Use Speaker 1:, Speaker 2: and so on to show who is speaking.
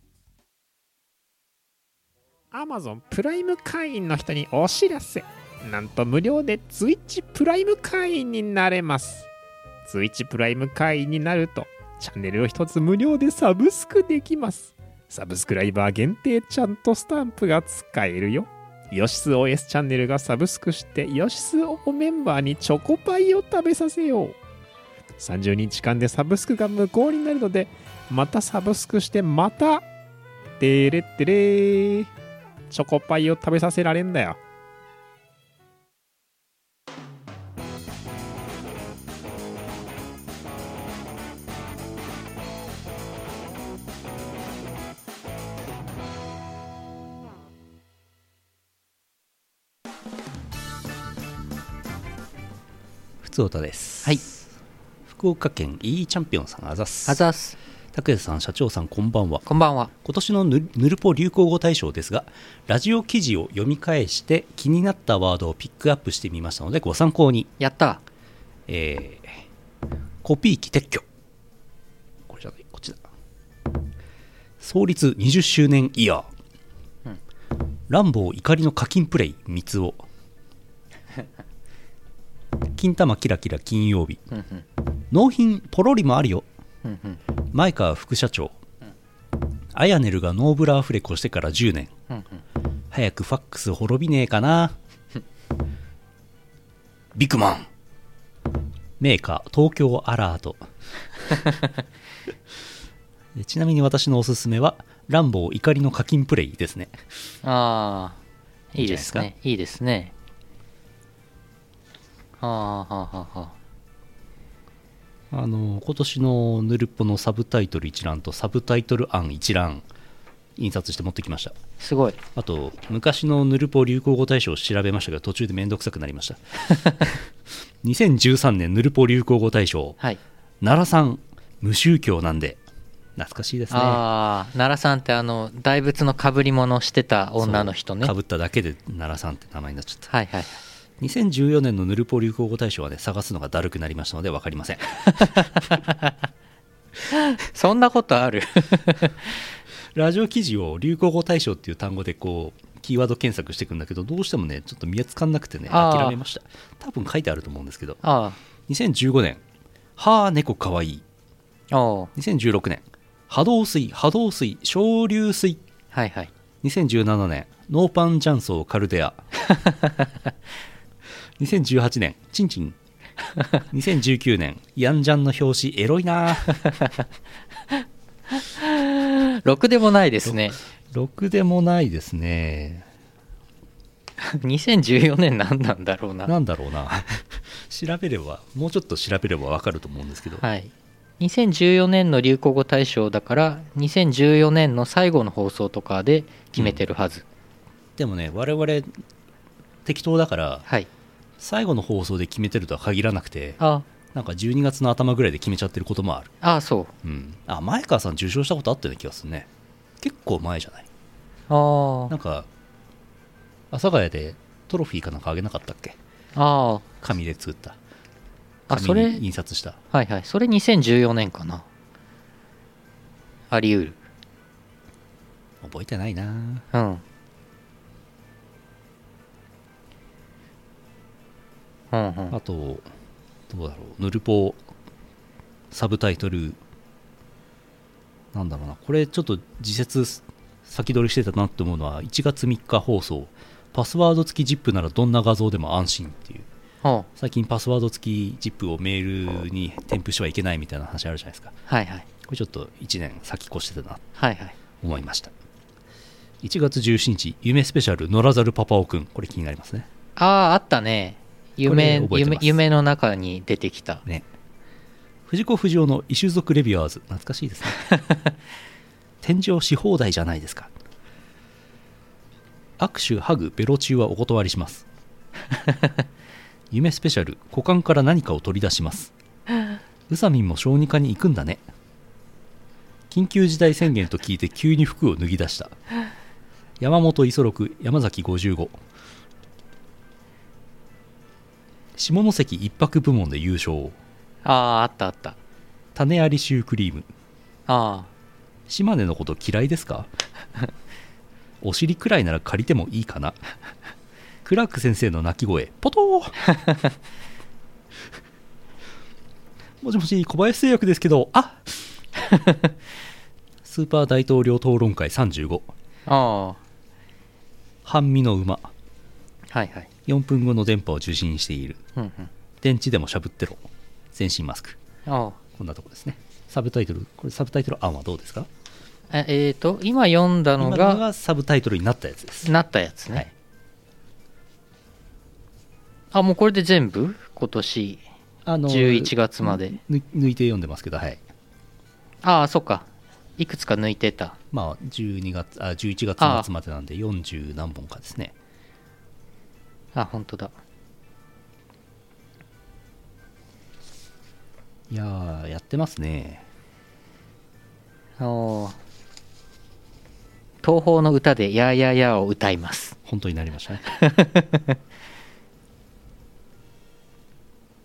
Speaker 1: アマゾンプライム会員の人にお知らせなんと無料で Twitch プライム会員になれます Twitch プライム会員になるとチャンネルを一つ無料でサブスクできますサブスクライバー限定ちゃんとスタンプが使えるよヨシス OS チャンネルがサブスクしてヨシス O メンバーにチョコパイを食べさせよう30日間でサブスクが無効になるのでまたサブスクしてまたてれってれーチョコパイを食べさせられんだよ
Speaker 2: ふつおたです
Speaker 3: はい
Speaker 2: 福岡県 E チャンピオンさんあざっす
Speaker 3: あざっす
Speaker 2: 拓也さん社長さんこんばんは
Speaker 3: こんばんは
Speaker 2: 今年のぬぬるぽ流行語大賞ですがラジオ記事を読み返して気になったワードをピックアップしてみましたのでご参考に、
Speaker 3: やった
Speaker 2: えーコピー機撤去これじゃないこっちだ創立20周年イヤー、ランボー怒りの課金プレイ三つを 金玉キラキラ金曜日
Speaker 3: うんうん
Speaker 2: 納品ポロリもあるよ
Speaker 3: うんうん
Speaker 2: 前川副社長、アヤネルがノーブラアフレコしてから10年
Speaker 3: うん
Speaker 2: 早くファックス滅びねえかな ビッグマンメーカー東京アラー トえちなみに私のおすすめはランボー怒りの課金プレイですね
Speaker 3: ああいいです
Speaker 2: いいんじゃない
Speaker 3: ねいいですねはあはあはあはあ
Speaker 2: あの今年のヌルポのサブタイトル一覧とサブタイトル案一覧印刷して持ってきました
Speaker 3: すごい
Speaker 2: あと昔のヌルポ流行語大賞を調べましたけど途中で面倒くさくなりました 2013年ヌルポ流行語大賞
Speaker 3: はい
Speaker 2: 奈良さん無宗教なんで懐かしいですね
Speaker 3: ああ奈良さんってあの大仏のかぶり物してた女の人ね
Speaker 2: かぶ
Speaker 3: は
Speaker 2: っただけで奈良さんって名前になっちゃった
Speaker 3: いはい
Speaker 2: 2014年のヌルポ流行語大賞はね探すのがだるくなりましたので分か りません
Speaker 3: そんなことある
Speaker 2: ラジオ記事を流行語大賞っていう単語でこうキーワード検索していくんだけどどうしてもねちょっと見つかんなくてね
Speaker 3: あー
Speaker 2: 諦めました多分書いてあると思うんですけど
Speaker 3: あ
Speaker 2: 2015年「はあ猫かわいい」
Speaker 3: あおう
Speaker 2: 2016年波動水波動水小流水
Speaker 3: はいはい
Speaker 2: 2017年ノーパン雀荘カル デア2018年チンチン2019年ヤンジャンの表紙エロいな
Speaker 3: ろくでもないですね
Speaker 2: ろくでもないですね
Speaker 3: 2014年何なんだろうな
Speaker 2: なんだろうな 調べればもうちょっと調べればわかると思うんですけど、
Speaker 3: はい2014年の流行語大賞だから2014年の最後の放送とかで決めてるはず、
Speaker 2: でもね我々適当だから
Speaker 3: はい
Speaker 2: 最後の放送で決めてるとは限らなくて
Speaker 3: あ
Speaker 2: なんか12月の頭ぐらいで決めちゃってることもある
Speaker 3: あそう
Speaker 2: うんあ前川さん受賞したことあったような気がするね結構前じゃな
Speaker 3: あ
Speaker 2: いなんか阿佐ヶ谷でトロフィーかなんかあげなかったっけ
Speaker 3: ああ
Speaker 2: 紙で作った
Speaker 3: あそれ
Speaker 2: 紙に印刷した
Speaker 3: あはいはいそれ2014年かなあり得る
Speaker 2: 覚えてないな
Speaker 3: うんうんうん
Speaker 2: あとどうだろうヌルポサブタイトルなんだろうなこれちょっと時節先取りしてたなって思うのは1月3日放送パスワード付き ZIP ならどんな画像でも安心っていう
Speaker 3: ほう
Speaker 2: 最近パスワード付き ZIP をメールに添付してはいけないみたいな話あるじゃないですか
Speaker 3: はいはい
Speaker 2: これちょっと1年先越してたなと
Speaker 3: はいはい
Speaker 2: 思いました1月17日夢スペシャル野良猿パパオくんこれ気になりますね
Speaker 3: あああったね夢
Speaker 2: これ覚えて
Speaker 3: 夢
Speaker 2: ます
Speaker 3: 夢の中に出てきた
Speaker 2: ね藤子不二雄の異種族レビュアーズ懐かしいですね天井し放題じゃないですか握手ハグベロ中はお断りします夢スペシャル股間から何かを取り出します宇佐美も小児科に行くんだね緊急事態宣言と聞いて急に服を脱ぎ出した山本五十六山崎55下関一泊部門で優勝
Speaker 3: あああったあった
Speaker 2: 種ありシュークリーム
Speaker 3: あ
Speaker 2: 島根のこと嫌いです かお尻くらいなら借りてもいいかなクラーク先生の泣き声ポトー もしもし小林製薬ですけど あスーパー大統領討論会35
Speaker 3: あああ
Speaker 2: 半身の馬
Speaker 3: はいはい
Speaker 2: 4分後の電波を受信している
Speaker 3: うんうん
Speaker 2: 電池でもしゃぶってろ全身マスク
Speaker 3: あ
Speaker 2: こんなとこですねサブタイトルこれサブタイトル案はどうですか
Speaker 3: あええー、と今読んだの
Speaker 2: 今の
Speaker 3: が
Speaker 2: がサブタイトルになったやつです
Speaker 3: なったやつね、
Speaker 2: はい
Speaker 3: あもうこれで全部今年
Speaker 2: あの
Speaker 3: 11月まで
Speaker 2: ぬ抜いて読んでますけど、はい。
Speaker 3: ああそっかいくつか抜いてた
Speaker 2: まあ、12月、あ、11月末までなんで、40何本かですね。
Speaker 3: あ本当だ
Speaker 2: いやー、やってますね。
Speaker 3: おー東宝の歌で「やーやーやー」を歌います
Speaker 2: 本当になりましたね。